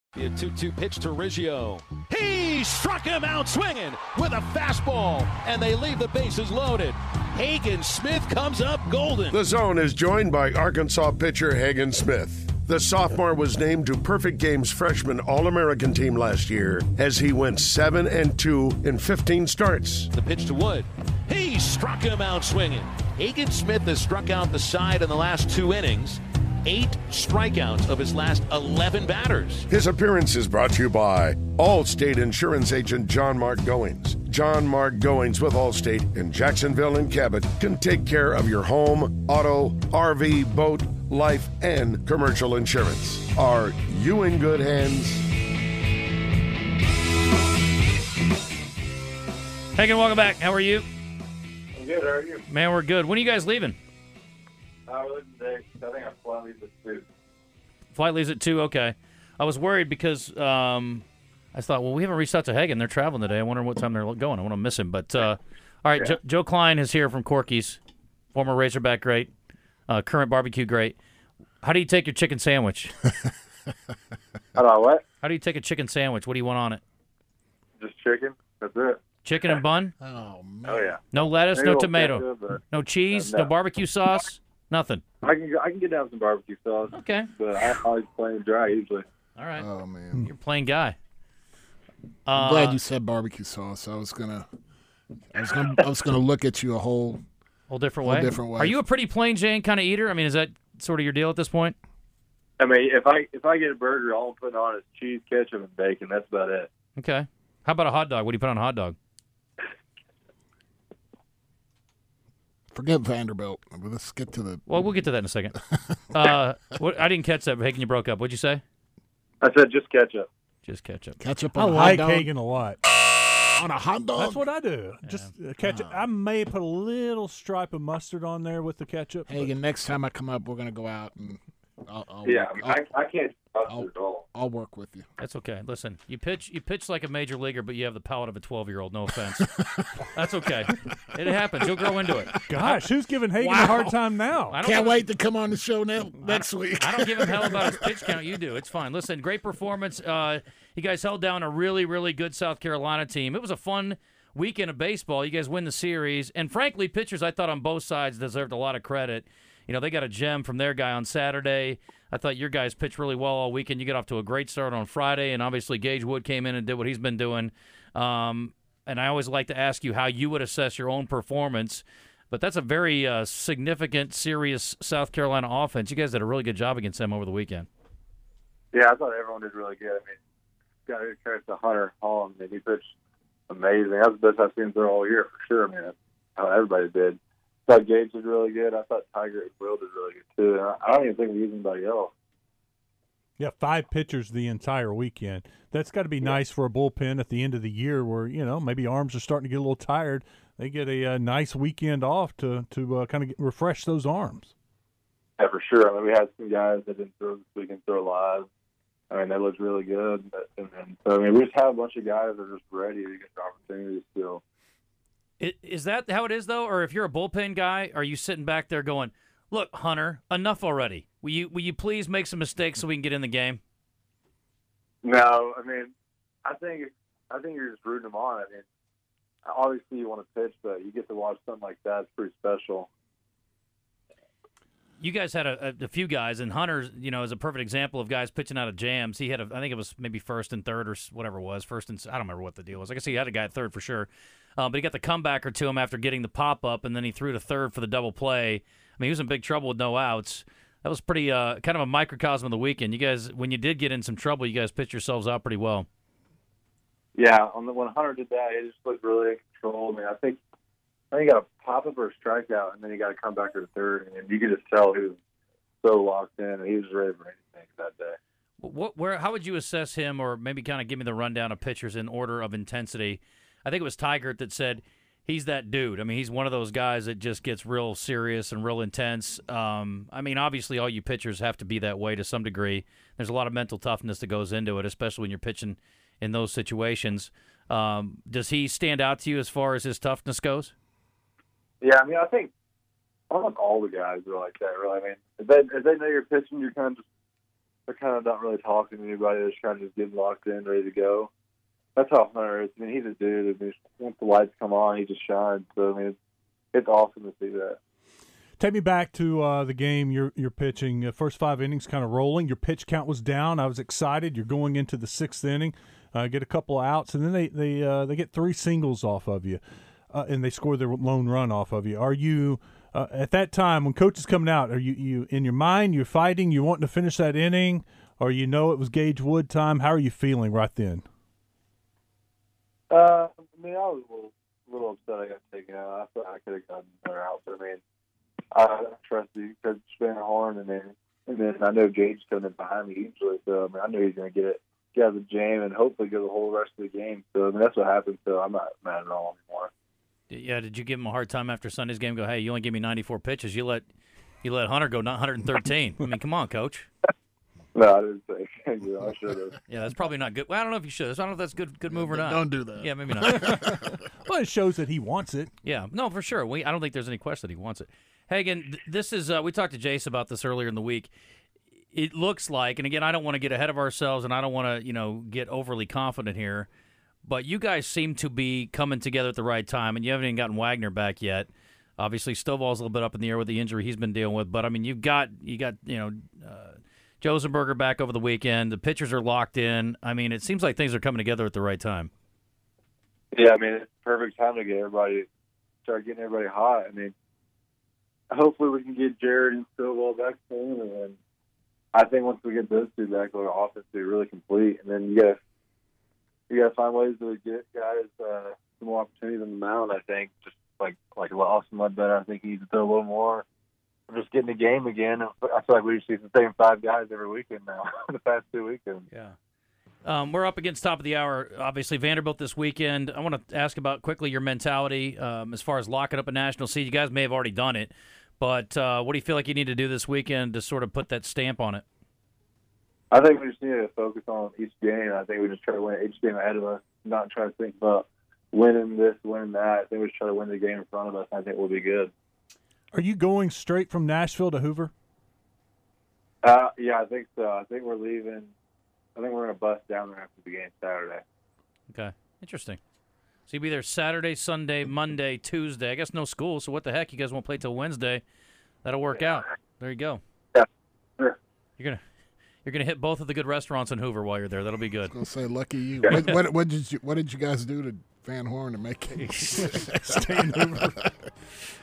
A 2 2 pitch to Riggio. He struck him out swinging with a fastball, and they leave the bases loaded. Hagen Smith comes up golden. The zone is joined by Arkansas pitcher Hagen Smith. The sophomore was named to Perfect Games freshman All-American team last year as he went 7 and 2 in 15 starts. The pitch to Wood. He struck him out swinging. Hagen Smith has struck out the side in the last two innings. Eight strikeouts of his last 11 batters. His appearance is brought to you by Allstate Insurance Agent John Mark Goings. John Mark Goings with Allstate in Jacksonville and Cabot can take care of your home, auto, RV, boat, life, and commercial insurance. Are you in good hands? Hagen, welcome back. How are you? Good. How are you? Man, we're good. When are you guys leaving? Uh, we're leaving today. I think I'm flying leaves at two. Flight leaves at 2. Okay. I was worried because um, I thought, well, we haven't reached out to Hagen. They're traveling today. I wonder what time they're going. I want to miss him. But, uh, all right, Yeah. Jo- Joe Kleine is here from Corky's, former Razorback great, uh, current barbecue great. How do you take your chicken sandwich? How about what? How do you take a chicken sandwich? What do you want on it? Just chicken. That's it. Chicken and bun? Oh man. Oh yeah. No lettuce, Maybe no a little tomato, ketchup, no cheese, no no. barbecue sauce, nothing. I can I can get down some barbecue sauce, Okay. but I always plain dry usually. All right. Oh man. You're a plain guy. I'm Uh, glad you said barbecue sauce. I was gonna, I was gonna, I was gonna look at you a whole. whole different Whole way. different way. Are you a pretty plain Jane kind of eater? I mean, is that sort of your deal at this point? I mean, if I if I get a burger, all I'm putting on is cheese, ketchup, and bacon. That's about it. Okay. How about a hot dog? What do you put on a hot dog? Forget Vanderbilt. Let's get to the. Well, we'll get to that in a second. uh, what, I didn't catch that. Hagen, you broke up. What'd you say? I said just ketchup. Just ketchup. Ketchup I on a like hot dog. Hagen a lot. On a hot dog. That's what I do. Just uh, ketchup. I may put a little stripe of mustard on there with the ketchup. but- Hagen, next time I come up, we're gonna go out and I'll, I'll, Yeah, I'll, I, I can't trust I'll- it at all. I'll work with you. That's okay. Listen, you pitch you pitch like a major leaguer, but you have the palate of a 12 year old. No offense. That's okay. It happens. You'll grow into it. Gosh, who's giving Hagen Wow. a hard time now? I don't Can't wait to come on the show now, next week. I don't give him hell about his pitch count. You do. It's fine. Listen, great performance. Uh, you guys held down a really, really good South Carolina team. It was a fun weekend of baseball. You guys win the series, and frankly, pitchers I thought on both sides deserved a lot of credit. You know, they got a gem from their guy on Saturday. I thought your guys pitched really well all weekend. You got off to a great start on Friday, and obviously Gage Wood came in and did what he's been doing. Um, and I always like to ask you how you would assess your own performance. But that's a very uh, significant, serious South Carolina offense. You guys did a really good job against them over the weekend. Yeah, I thought everyone did really good. I mean, got to credit to Hunter Hollan. I mean, he pitched amazing. That's the best I've seen him throw all year for sure. I mean, how everybody did. I thought Gage did really good. I thought Tygart and Will did really good too. And I, don't even think we used anybody else. Yeah, five pitchers the entire weekend. That's got to be nice for a bullpen at the end of the year, where you know maybe arms are starting to get a little tired. They get a, uh nice weekend off to to uh, kind of refresh those arms. Yeah, for sure. I mean, we had some guys that didn't throw this weekend throw live. I mean, they looked really good. But, and, and so, I mean, we just have a bunch of guys that are just ready to get the opportunity to still. Is that how it is though, or if you're a bullpen guy, are you sitting back there going, "Look, Hunter, enough already. Will you will you please make some mistakes so we can get in the game?" No, I mean, I think I think you're just rooting them on. I mean, obviously you want to pitch, but you get to watch something like that. It's pretty special. You guys had a, a, a few guys, and Hunter, you know, is a perfect example of guys pitching out of jams. He had, a, I think it was maybe first and third or whatever it was, first and I don't remember what the deal was. I guess he had a guy at third for sure, uh, but he got the comebacker to him after getting the pop up, and then he threw to third for the double play. I mean, he was in big trouble with no outs. That was pretty uh, kind of a microcosm of the weekend. You guys, when you did get in some trouble, you guys pitched yourselves out pretty well. Yeah, on the when Hunter did that, he just looked really in control. I mean, I think I think he got a pop up or a strikeout, and then he got a comeback to third, and you could just tell he was so locked in, and he was ready for anything that day. What, where, how would you assess him, or maybe kind of give me the rundown of pitchers in order of intensity? I think it was Tygart that said he's that dude. I mean, he's one of those guys that just gets real serious and real intense. Um, I mean, obviously, all you pitchers have to be that way to some degree. There's a lot of mental toughness that goes into it, especially when you're pitching in those situations. Um, does he stand out to you as far as his toughness goes? Yeah, I mean, I think almost all the guys are like that. Really, I mean, if they if they know you're pitching, you're kind of just they're kind of not really talking to anybody. They're just kind of just getting locked in, ready to go. That's how Hunter is. I mean, he's a dude. I mean, once the lights come on, he just shines. So I mean, it's, it's awesome to see that. Take me back to uh, the game you're you're pitching. Uh, first five innings, kind of rolling. Your pitch count was down. I was excited. You're going into the sixth inning, uh, get a couple of outs, and then they they uh, they get three singles off of you, uh, and they score their lone run off of you. Are you uh, at that time when coach is coming out? Are you you in your mind? You're fighting. You're wanting to finish that inning, or you know it was Gage Wood time. How are you feeling right then? Uh, I mean, I was a little, little upset I got taken out. I thought I could have gotten another out, but I mean, I trust you because Van Horn, and then and then I know Gage's coming in behind me usually, so I mean, I knew he's going to get it, get out of the jam, and hopefully go the whole rest of the game. So I mean, that's what happened. So I'm not mad at all anymore. Yeah, did you give him a hard time after Sunday's game? Go, hey, you only give me 94 pitches. You let you let Hunter go 113. I mean, come on, coach. No, I didn't say. Thank you. I should have. Yeah, that's probably not good. Well, I don't know if you should. I don't know if that's good good move or not. Don't do that. Yeah, maybe not. Well, it shows that he wants it. yeah, no, for sure. We I don't think there's any question that he wants it. Hagen, th- this is uh, we talked to Jace about this earlier in the week. It looks like, and again, I don't want to get ahead of ourselves, and I don't want to you know get overly confident here, but you guys seem to be coming together at the right time, and you haven't even gotten Wegner back yet. Obviously, Stovall's a little bit up in the air with the injury he's been dealing with, but I mean, you've got you got you know. Uh, Josenberger back over the weekend. The pitchers are locked in. I mean, it seems like things are coming together at the right time. Yeah, I mean, it's perfect time to get everybody, start getting everybody hot. I mean, hopefully we can get Jared and Stovall back soon, and then I think once we get those two back, our offense will be really complete. And then you got you got to find ways to get guys uh, some more opportunities on the mound. I think just like like Austin Mudbetter, I think he needs to throw a little more. Just getting the game again. I feel like we just see the same five guys every weekend now. the past two weekends. Yeah. Um, we're up against top of the hour. Obviously, Vanderbilt this weekend. I want to ask about quickly your mentality um, as far as locking up a national seed. You guys may have already done it, but uh, what do you feel like you need to do this weekend to sort of put that stamp on it? I think we just need to focus on each game. I think we just try to win each game ahead of us, not try to think about winning this, winning that. I think we just try to win the game in front of us. I think we'll be good. Are you going straight from Nashville to Hoover? Uh, yeah, I think so. I think we're leaving. I think we're going to bust down there after the game Saturday. Okay, interesting. So you'll be there Saturday, Sunday, Monday, Tuesday. I guess no school, so what the heck? You guys won't play till Wednesday. That'll work out. There you go. Yeah, sure. You're gonna you're gonna hit both of the good restaurants in Hoover while you're there. That'll be good. Gonna say lucky you. What, what, what did you What did you guys do to Van Horn to make it stay in Hoover?